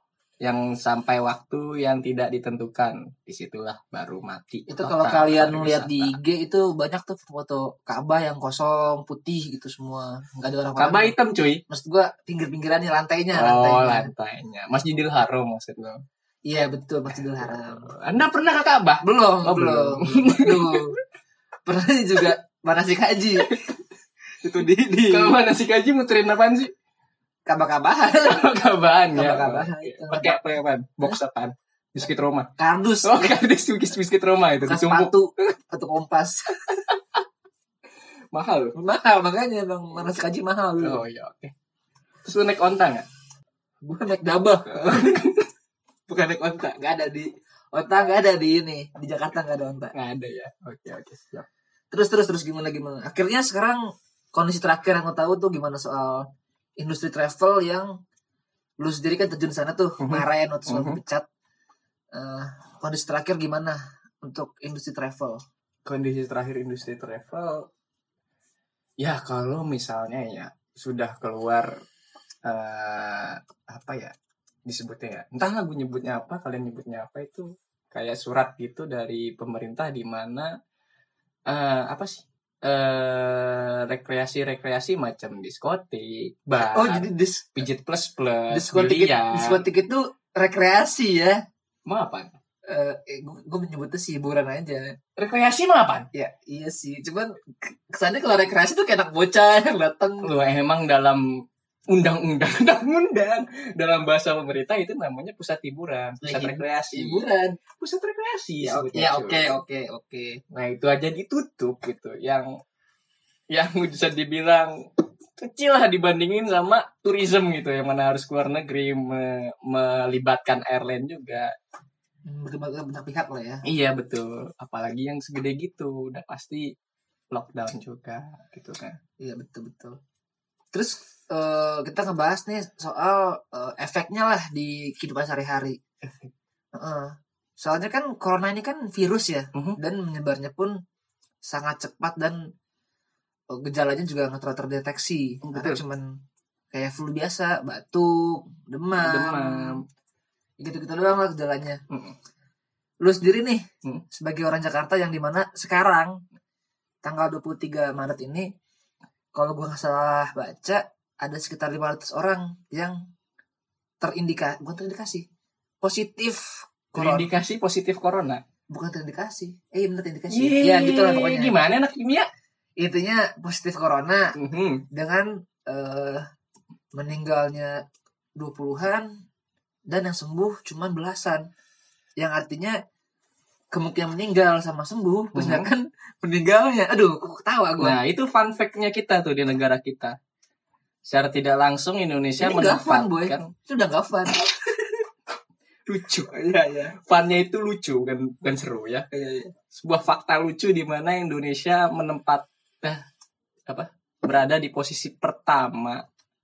yang sampai waktu yang tidak ditentukan disitulah baru mati itu kalau total kalian pariwisata. lihat di IG itu banyak tuh foto-foto Ka'bah yang kosong putih gitu semua nggak ada orang Ka'bah hitam cuy maksud gua pinggir-pinggirannya lantainya oh lantainya lantainya Masjidil Haram maksud lo iya betul Masjidil Haram Anda pernah ke Ka'bah belum Oh, eh, belum Aduh. pernah juga manasik haji itu di di kalau mana sih kaji muterin apaan sih kabah-kabahan Ka'bahan ya Ka'bah-Ka'bahan, Oke. itu. pakai apa apaan? box apaan biskuit Roma kardus oke biskuit biskuit Roma itu bekas ditumpuk sepatu sepatu kompas mahal loh mahal makanya bang manasik haji mahal dulu oh iya oke terus lu naik onta nggak Gua naik dabah bukan naik onta nggak ada di onta nggak ada di ini di Jakarta nggak ada onta nggak ada ya oke oke siap terus terus terus gimana gimana akhirnya sekarang kondisi terakhir yang lo tahu tuh gimana soal industri travel yang lu sendiri kan terjun sana tuh Mhm. kemarin waktu soal Mhm. dipecat Eh, kondisi terakhir gimana untuk industri travel kondisi terakhir industri travel ya kalau misalnya ya sudah keluar eh apa ya disebutnya ya entahlah gue nyebutnya apa kalian nyebutnya apa itu kayak surat gitu dari pemerintah di mana eh apa sih eh rekreasi rekreasi macam diskotik bar oh jadi gitu? dis pijit plus plus diskon tiket biliar. diskon tiket tuh rekreasi ya mau apa Eh, gue menyebutnya sih hiburan aja rekreasi mau apa ya iya sih cuman ke- kesannya kalau rekreasi tuh kayak anak bocah yang datang lu emang dalam undang-undang undang-undang dalam bahasa pemerintah itu namanya pusat hiburan pusat Lagi- rekreasi hiburan pusat rekreasi ya o- sebutnya, ya, cuy. oke oke oke nah itu aja ditutup gitu yang yang bisa dibilang kecil lah dibandingin sama tourism gitu yang mana harus keluar negeri me- melibatkan airline juga Hmm, berbagai benak pihak lah ya iya betul apalagi yang segede gitu udah pasti lockdown juga gitu kan iya betul betul terus eh, kita ngebahas nih soal eh, efeknya lah di kehidupan sehari-hari Heeh. soalnya kan corona ini kan virus ya Mhm. dan menyebarnya pun sangat cepat dan eh, gejalanya juga nggak terlalu terdeteksi Oh, Betul. karena cuman kayak flu biasa batuk demam, demam gitu gitu doang lah gejalanya Mm-mm. lu sendiri nih Hmm. sebagai orang Jakarta yang dimana sekarang tanggal 23 Maret ini kalau gua nggak salah baca ada sekitar 500 orang yang terindikasi bukan terindikasi positif corona terindikasi positif corona bukan terindikasi eh bener terindikasi Yeay, ya gitu lah pokoknya Iya, Gimana anak kimia? Mhm. intinya positif corona dengan eh, meninggalnya 20-an dan yang sembuh cuman belasan. Yang artinya kemungkinan meninggal sama sembuh, Mhm. sedangkan meninggalnya. Aduh, kok ketawa gue. Nah, itu fun fact-nya kita tuh di negara kita. Secara tidak langsung Indonesia Ini nggak fun, Boy. menempatkan Itu udah gak fun. lucu. Iya, iya. Funnya itu lucu kan bukan seru ya. Iya, iya. Sebuah fakta lucu di mana Indonesia menempat eh, apa? Berada di posisi pertama